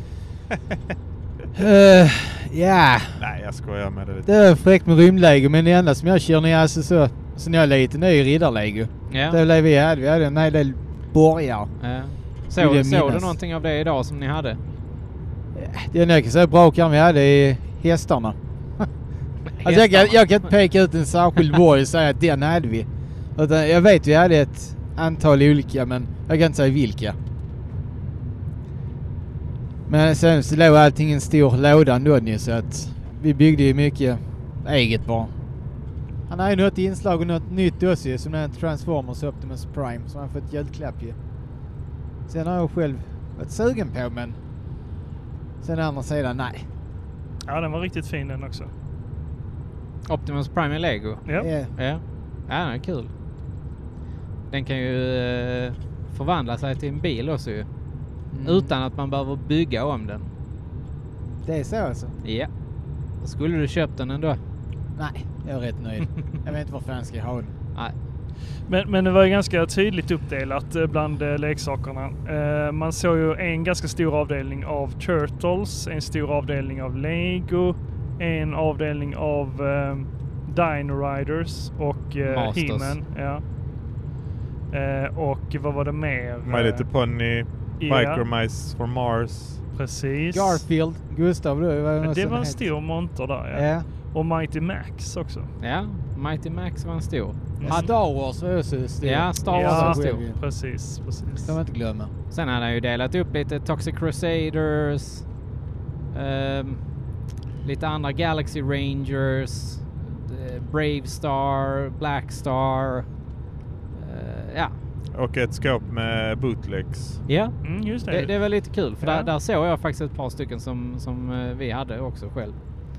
Eh, Ja, Nej, jag skojar med det lite. det är fräckt med rymdlego men det enda som jag känner är alltså så... Sen jag är liten är ju riddarlego. Ja. Det var det vi hade. Vi hade en hel del borgar. Ja. Vill Så, jag såg du minnas. någonting av det idag som ni hade? Det enda jag kan säga brakaren vi hade är hästarna. Alltså jag, kan, Hästarna. jag kan inte peka ut en särskild borg och säga att den hade vi. Utan jag vet vi hade ett antal olika men jag kan inte säga vilka. Men sen så låg allting i en stor låda ändå ni, så att vi byggde ju mycket eget bara. Han har ju något inslag och något nytt också ju, som den Transformers Optimus Prime som han fått julklapp ju. Sen har jag själv varit sugen på men sen å andra sidan nej. Ja, den var riktigt fin den också. Optimus Prime i Lego? Ja. Eh, Ja. Ja, den är kul. Den kan ju eh, förvandla sig till en bil också ju. Mm. Utan att man behöver bygga om den. Det är så alltså? Ja. Då Skulle du köpt den ändå? Nej, jag är rätt nöjd. jag vet inte varför jag ska ha den. Nej. Men, men det var ju ganska tydligt uppdelat eh, bland eh, leksakerna. Eh, Man såg ju en ganska stor avdelning av Turtles, en stor avdelning av Lego, en avdelning av eh, Dino Riders och eh, Masters. He-Man. Ja. Eh, Och vad var det mer? My Little Eh, Pony, ja. Micromice for Mars. Precis. Garfield, Gustav då? Var Ja, någon Det som var en hette- stor monter där ja. Ja. Och Mighty Max också. Ja, Mighty Max var en stor. Mm. ja. Star Wars var också stor. Ja, Star Ja. Wars var Stor. stor. Precis, precis. Ska man inte glömma. Sen hade han ju delat upp lite Toxic Crusaders, ehm, lite andra Galaxy Rangers, eh, Brave Star, Black Star. eh, ja, Och ett skåp med bootlegs. ja. Mm, just det. Det, det var lite kul för Ja. där, där såg jag faktiskt ett par stycken som, som eh, vi hade också själv.